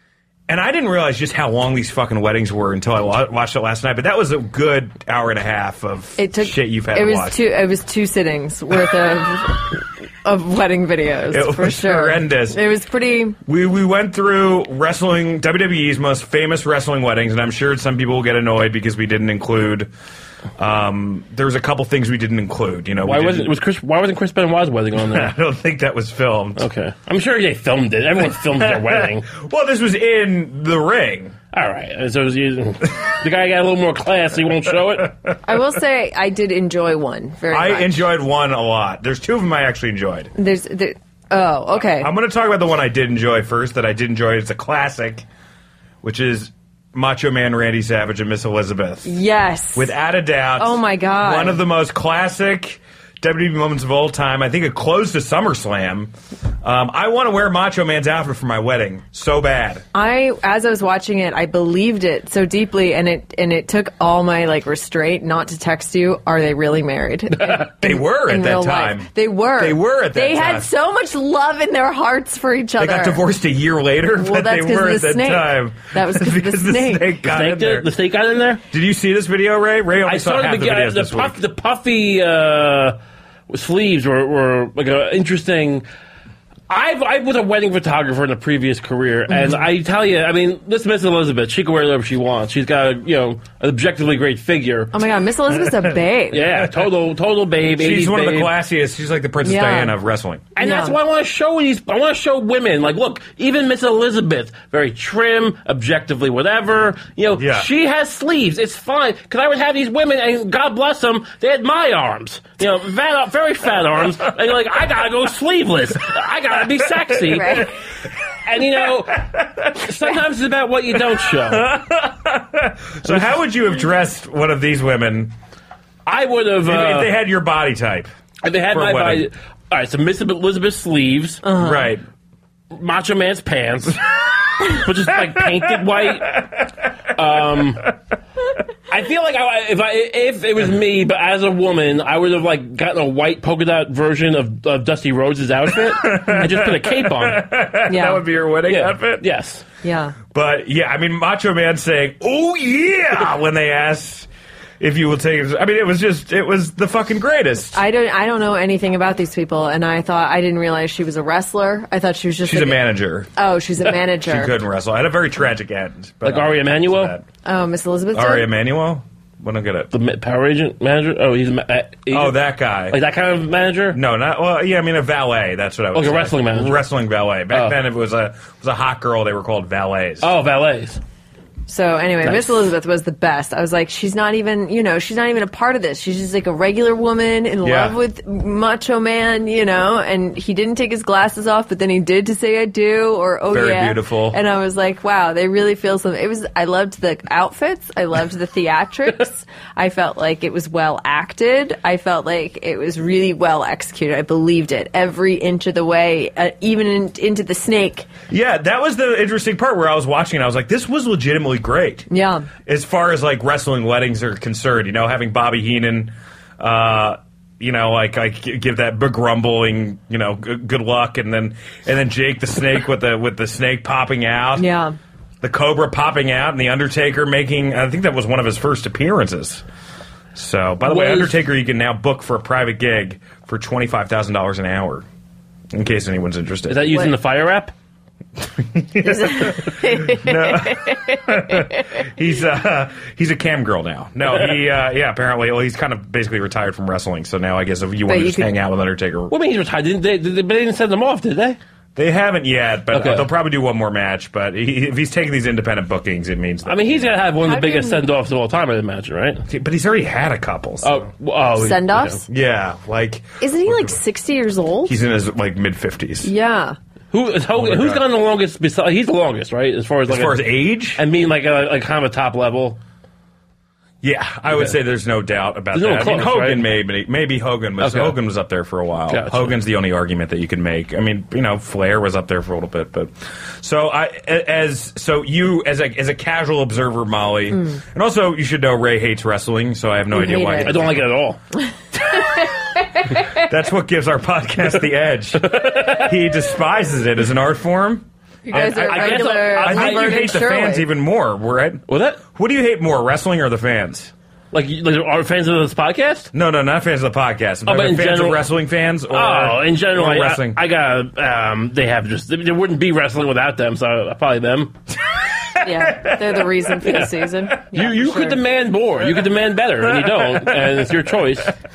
and I didn't realize just how long these fucking weddings were until I wa- watched it last night, but that was a good hour and a half of it took shit you've had It to was watch. two. It was two sittings worth of of wedding videos. It for was sure. horrendous. It was pretty. We we went through wrestling WWE's most famous wrestling weddings, and I'm sure some people will get annoyed because we didn't include. Um, there was a couple things we didn't include. You know, we Why wasn't didn't- was Chris? Why wasn't Chris Benoit's wedding on I there? don't think that was filmed. okay. I'm sure they filmed it. Everyone filmed their wedding. well, this was in the ring. All right. So is he- the guy got a little more class. He won't show it. I will say I did enjoy one very much. I enjoyed one a lot. There's two of them I actually enjoyed. There's there, oh okay. I'm going to talk about the one I did enjoy first. That I did enjoy. It's a classic, which is Macho Man Randy Savage and Miss Elizabeth. yes. Without a doubt. Oh my God. One of the most classic WWE moments of all time. I think it closed to SummerSlam. Um, I want to wear Macho Man's outfit for my wedding so bad. I as I was watching it, I believed it so deeply, and it and it took all my like restraint not to text you. Are they really married? They were in at that real time. life, they were. They were at that They time. had so much love in their hearts for each They other. got divorced a year later, but that's they 'cause were of at the that snake. time. That was 'cause of the because snake. the snake got Snake in did- there. the snake got in there. Did you see this video, Ray? Ray only I saw half started the, the, guy, videos the, this puff, week. the puffy uh, sleeves were, were like an interesting. I've, I was a wedding photographer in a previous career, Mm-hmm. and I tell you, I mean, this Miss Elizabeth, she can wear whatever she wants. She's got a, you know an objectively great figure. Oh my god, Miss Elizabeth's a babe. Yeah, total total babe. She's 80s one of the babe. classiest. She's like the Princess Yeah. Diana of wrestling. And that's Yeah. why I want to show these. I want to show women, like, look, even Miss Elizabeth, very trim, objectively, whatever. You know, Yeah. she has sleeves. It's fine. Because I would have these women, and God bless them, they had my arms. You know, fat, very fat arms. And you're like, I gotta go sleeveless. I gotta be sexy. Right. And you know, sometimes it's about what you don't show. So how would you have dressed one of these women I would have. if- if Uh, they had your body type? if they had for a my wedding. body. All right, so Miss Elizabeth's sleeves. Uh. Right. Macho Man's pants, which is like painted white. Um, I feel like I, if I if it was me, but as a woman, I would have like gotten a white polka dot version of, of Dusty Rhodes' outfit and just put a cape on. Yeah. That would be your wedding Yeah. outfit. Yes. yeah. But yeah, I mean, Macho Man saying, "Oh yeah," when they asked if you will take. it. I mean, it was just it was the fucking greatest. I don't I don't know anything about these people and I thought I didn't realize she was a wrestler. I thought she was just She's a like- manager. Oh, she's a She manager. couldn't wrestle. Had a very tragic end. but Like I'll Ari get to Emanuel? that. oh, Miss Elizabeth. Ari Emanuel. When I get it. The ma- power agent manager? Oh, he's a ma- uh, agent? Oh, that guy. like that kind of manager. No, not well. Yeah, I mean a valet. That's what I was. Like a wrestling manager. Wrestling valet. Back Oh. then, if it was a it was a hot girl, they were called valets. Oh, valets. So anyway, Nice. Miss Elizabeth was the best. I was like, she's not even, you know, she's not even a part of this. She's just like a regular woman in Yeah. love with Macho Man, you know. And he didn't take his glasses off, but then he did to say I do or oh Very yeah, beautiful. And I was like, wow, they really feel some. It was. I loved the outfits. I loved the theatrics. I felt like it was well acted. I felt like it was really well executed. I believed it every inch of the way, uh, even in, into the snake. Yeah, that was the interesting part where I was watching and I was like, this was legitimately great. Yeah. As far as like wrestling weddings are concerned, you know, having Bobby Heenan, uh, you know, like I g- give that big rumbling, you know, g- good luck, and then and then Jake the Snake with the with the snake popping out, Yeah. the Cobra popping out, and the Undertaker making. I think that was one of his first appearances. So, by the way, Was- Undertaker, you can now book for a private gig for twenty five thousand dollars an hour, in case anyone's interested. Is that using What? the fire app? He's uh, he's a cam girl now. No, he uh, yeah, apparently, well, he's kind of basically retired from wrestling. So now I guess if you want you to just could- hang out with Undertaker, What do you mean he's retired? Didn't they, did they, but they didn't send them off, did they? they haven't yet, but Okay. uh, they'll probably do one more match. But he, if he's taking these independent bookings, it means that. I mean, he's got to have one of the I biggest mean- send offs of all time, I'd imagine, right? but he's already had a couple. So. Oh, well, oh Send offs? yeah, like Isn't he like sixty years old? he's in his like mid fifties yeah. Who, who, Oh my who's God. gone the longest? Besides, he's the longest, right? As far as as like far as a- age. I mean, like a, like kind of a top level. yeah, I would say there's no doubt about There's no that. I mean, close, Hogan right? maybe maybe Hogan was Okay. Hogan was up there for a while. Gotcha. Hogan's the only argument that you can make. I mean, you know, Flair was up there for a little bit, but so I a- as so you as a as a casual observer, Molly, and also you should know Ray hates wrestling, so I have no We idea hate why. it. I don't like Hmm. it at all. That's what gives our podcast the edge. he despises it as an art form. You guys And are I- I guess- regular. I think you Harvard hate the Shirley. fans even more, right? Well, that What do you hate more, wrestling or the fans? like you- like are fans of this podcast? No, no, not fans of the podcast. I'm Oh, but talking in fans general- of wrestling fans. Or, oh, in general, or I, wrestling. I, got um, they have just there wouldn't be wrestling without them, so uh, probably them. yeah, they're the reason for the season. Yeah, you you for could sure. demand more, you could demand better, and you don't, and it's your choice.